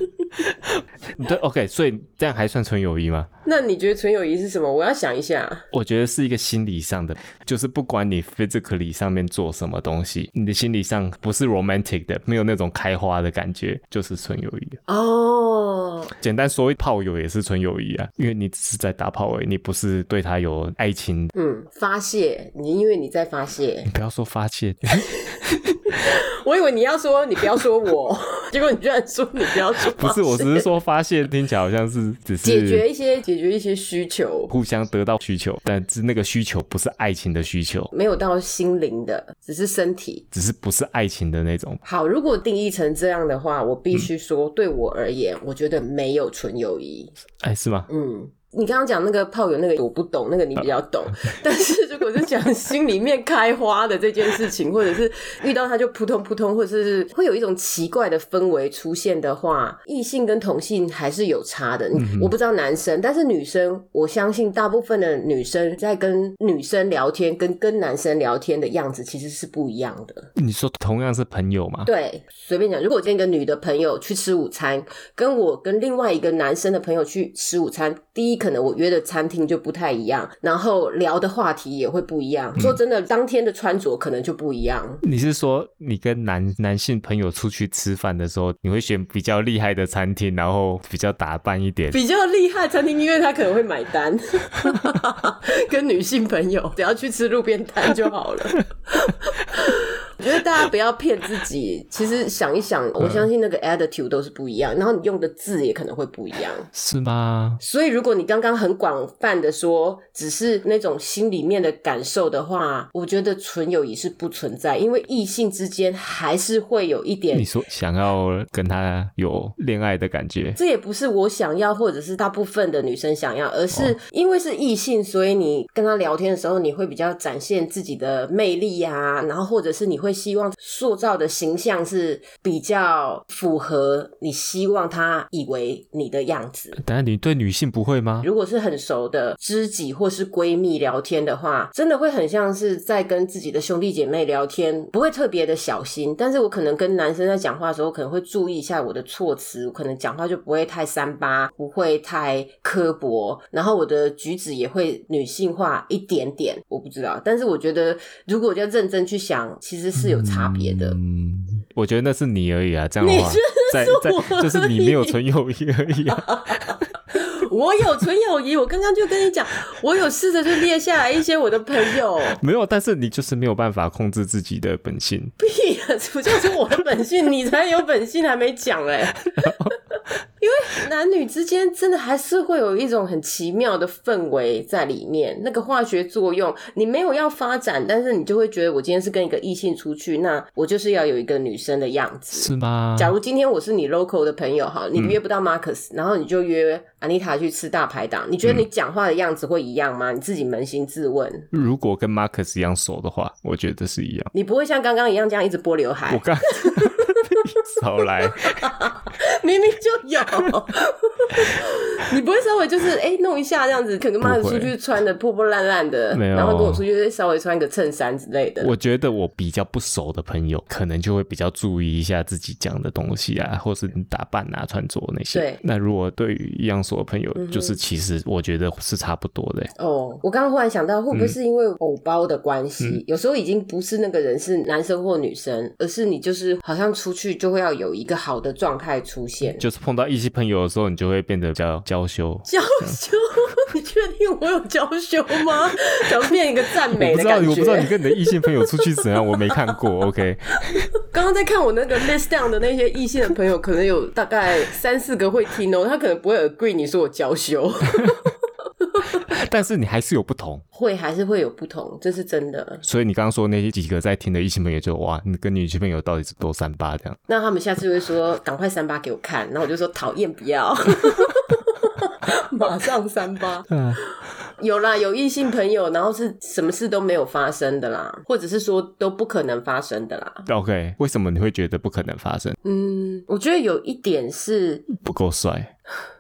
对 OK，所以这样还算纯友谊吗？那你觉得纯友谊是什么？我要想一下。我觉得是一个心理上的，就是不管你 physically 上面做什么东西，你的心理上不是 romantic 的，没有那种开花的感觉，就是纯友谊。啊哦、简单说，炮友也是纯友谊啊，因为你只是在打炮而已，你不是对他有爱情。 嗯，发泄，你因为你在发泄 你，不要说发泄， 我以为你要说你不要说我， 结果你居然说你不要说，不是，我只是说发泄听起来好像是只是解决一些解决一些需求，互相得到需求，但是那个需求不是爱情的需求，没有到心灵的，只是身体。只是不是爱情的那种。好，如果定义成这样的嗯话，我必须说，对我而言，我觉得没有纯友谊。哎，是吗？嗯，你刚刚讲那个炮友那个我不懂，那个你比较懂。但是如果是讲心里面开花的这件事情，或者是遇到他就扑通扑通，或者是会有一种奇怪的氛围出现的话，异性跟同性还是有差的。你我不知道男生，但是女生，我相信大部分的女生在跟女生聊天，跟跟男生聊天的样子其实是不一样的。你说同样是朋友嘛？对，随便讲，如果我今天跟女的朋友去吃午餐，跟我跟另外一个男生的朋友去吃午餐，第一可能我约的餐厅就不太一样，然后聊的话题也会不一样。说真的，当天的穿着可能就不一样。你是说你跟男男性朋友出去吃饭的时候，你会选比较厉害的餐厅，然后比较打扮一点？比较厉害的餐厅，因为他可能会买 单。跟女性朋友，只要去吃路边摊就好了。我觉得大家不要骗自己，其实想一想，我相信那个 attitude 都是不一样，然后你用的字也可能会不一样。是吗？所以，如果你刚刚很广泛的说，只是那种心里面的感受的话，我觉得纯友谊是不存在，因为异性之间还是会有一点你说想要跟他有恋爱的感觉，这也不是我想要，或者是大部分的女生想要，而是因为是异性，所以你跟他聊天的时候，你会比较展现自己的魅力啊，然后或者是你会希望塑造的形象是比较符合你希望他以为你的样子。但是你对女性不会吗？如果是很熟的知己或是闺蜜聊天的话，真的会很像是在跟自己的兄弟姐妹聊天，不会特别的小心。但是我可能跟男生在讲话的时候，可能会注意一下我的措辞，我可能讲话就不会太三八，不会太刻薄，然后我的举止也会女性化一点点。我不知道，但是我觉得如果要认真去想，其实是有差别的。嗯，我觉得那是你而已啊，这样的 你话觉，在是我在就是你没有纯友谊而已啊。我有纯友谊，我刚刚就跟你讲，我有试着去列下来一些我的朋友。没有，但是你就是没有办法控制自己的本性。 屁啊！不就是我的本性？你才有本性，还没讲嘞。 因为男女之间真的还是会有一种很奇妙的氛围在里面，那个化学作用，你没有要发展，但是你就会觉得我今天是跟一个异性出去，那我就是要有一个女生的样子。是吗？假如今天我是你 local 的朋友哈，你嗯约不到 Marcus，、然后你就约 Anita 去吃大排档，你嗯觉得你讲话的样子会一样吗？你自己扪心自问，如果跟 Marcus 一样熟的话，我觉得是一样。你不会像刚刚一样这样一直拨刘海我，刚 少来，明明就 有，你不会稍微就是哎、弄一下这样子，可能妈的不出会去穿的破破烂烂的，没有然后跟我出去就稍微穿个衬衫之类的。我觉得我比较不熟的朋友，可能就会比较注意一下自己讲的东西啊，或是你打扮啊、穿着那些。嗯对嗯那如果对于一样熟的朋友，就是其实我觉得是差不多的欸、哦，我刚刚忽然想到，会不嗯会是因为偶包的关系？有时候已经不是那个人是男生或女生，而是你就是好像出去就会要有一个好的状态出现。就是碰到异性朋友的时候，你就会变得比较娇羞。娇羞？你确定我有娇羞 吗？怎么变一个赞我美不的知道，感我觉？不知道你跟你的异性朋友出去怎样，我没看 过。OK，刚刚在看我那个 list down 的那些异性的朋友，可能有大概三四个会听哦，他可能不会 agree 你说我娇羞，但是你还是有不同，会还是会有不同，这是真的。所以你刚刚说那些几个在听的异性朋友就哇，你跟女性朋友到底是多三八这样？那他们下次会说赶快三八给我看，然后我就说讨厌不要， 马上三八。嗯，有啦，有异性朋友，然后是什么事都没有发生的啦，或者是说都不可能发生的啦。 OK，为什么你会觉得不可能发生？嗯，我觉得有一点是不够帅。